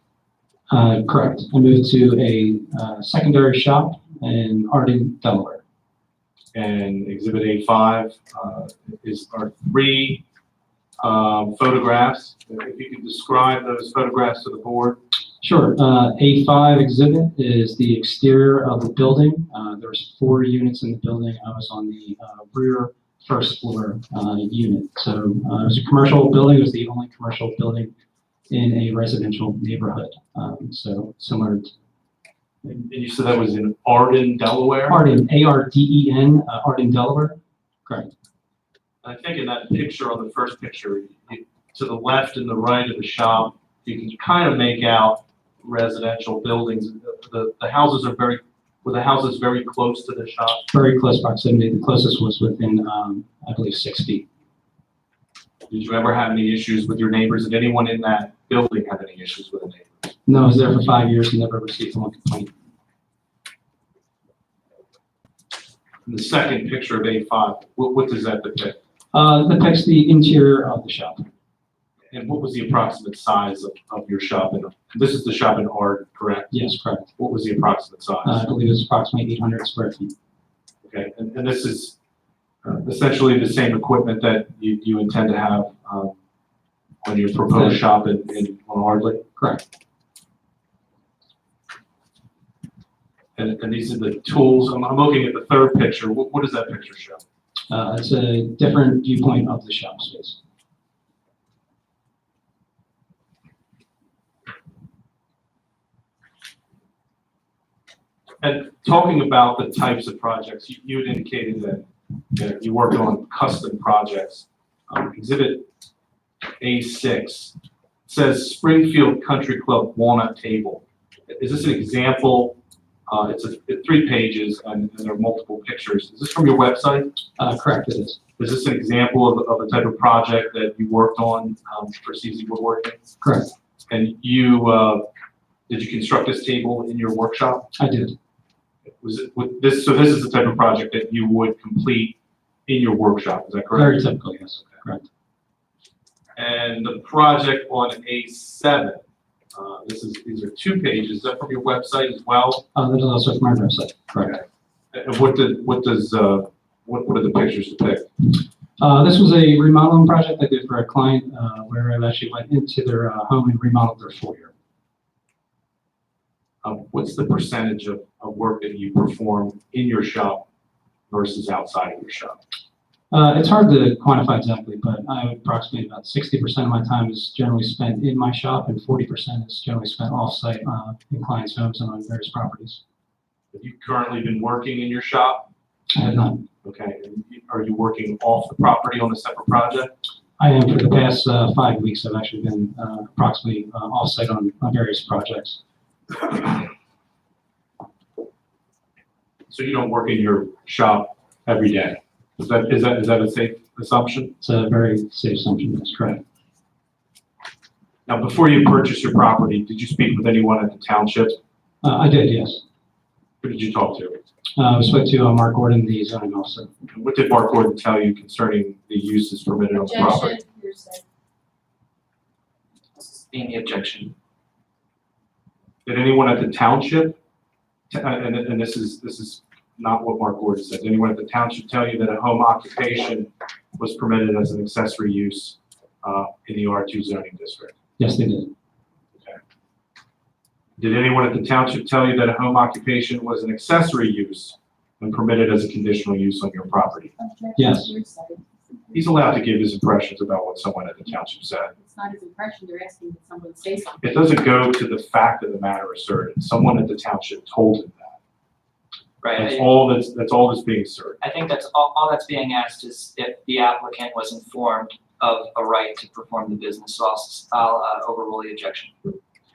Uh, correct. I moved to a, uh, secondary shop in Harding, Delaware. And Exhibit A5 uh, is, are three um, photographs. If you could describe those photographs to the board. Sure. Uh, A5 exhibit is the exterior of the building. Uh, there's four units in the building. I was on the, uh, rear first floor, uh, unit. So, uh, it was a commercial building. It was the only commercial building in a residential neighborhood. Um, so similar to And and you said that was in Arden, Delaware? Arden, A-R-D-E-N, uh, Arden, Delaware. Correct. I think in that picture, on the first picture, you- to the left and the right of the shop, you can kind of make out residential buildings. The- The, the houses are very, were the houses very close to the shop? Very close proximity. The closest was within, um, I believe, six feet. Did you ever have any issues with your neighbors? Did anyone in that building have any issues with a neighbor? No, I was there for five years and never received one complaint. And The second picture of A5, what, what does that depict? Uh, depicts the interior of the shop. And what was the approximate size of, of your shop? And This is the shop in Arden, correct? Yes, correct. What was the approximate size? Uh, I believe it's approximately eight hundred square feet. Okay, and, and this is uh, essentially the same equipment that you, you intend to have, um, on your proposed shop in, in, on Ardley? Correct. And, and these are the tools, I'm, I'm looking at the third picture, what, what does that picture show? Uh, it's a different viewpoint of the shop space. And talking about the types of projects, you, you had indicated that, that you worked on custom projects. Um, exhibit A six says Springfield Country Club Walnut Table. Is this an example? Uh, it's a, it's three pages and, and there are multiple pictures. Is this from your website? Uh, correct, it is. Is this an example of, of a type of project that you worked on, um, for CZ Woodworking? Correct. And you, uh, did you construct this table in your workshop? I did. Was it, would this, so this is the type of project that you would complete in your workshop, is that Very correct? typical, yes. Correct. And the project on A seven, uh, this is, these are two pages, is that from your website as well? Uh, that is also from our website. Correct. And what did, what does, uh, what, what are the pictures depict? Uh, this was a remodeling project I did for a client, uh, where I actually went into their, uh, home and remodeled their foyer. Um, what's the percentage of, of work that you perform in your shop versus outside of your shop? Uh, it's hard to quantify exactly, but I would approximate about sixty percent of my time is generally spent in my shop and forty percent is generally spent off-site, uh, in clients' homes and on various properties. Have you currently been working in your shop? I have not Okay, and are you working off the property on a separate project? I am for the past uh, five weeks. I've actually been uh, approximately uh, off-site on on various projects. So you don't work in your shop every day? Is that, is that, is that a safe assumption? It's a very safe assumption. That's correct. Now, before you purchased your property, did you speak with anyone at the township? Uh, I did, yes. Who did you talk to? Uh, I spoke to uh, Mark Gordon, the zoning officer. And What did Mark Gordon tell you concerning the uses permitted on the property? Objection, hearsay. Sustain the objection. Did anyone at the township, t- uh, and, and this is, this is not what Mark Gordon said, Did anyone at the township tell you that a home occupation was permitted as an accessory use uh, in the R2 zoning district? Yes, they did. Did anyone at the township tell you that a home occupation was an accessory use and permitted as a conditional use on your property? Objection, Yes. hearsay. He's allowed to give his impressions about what someone at the township said. It's not his impression, you're asking that someone say something. It doesn't go to the fact of the matter asserted. Someone at the township told him that. That's Right, I- all that's, that's all that's being asserted. I think that's, all, all that's being asked is if the applicant was informed of a right to perform the business, so I'll, s- I'll uh, overrule the objection.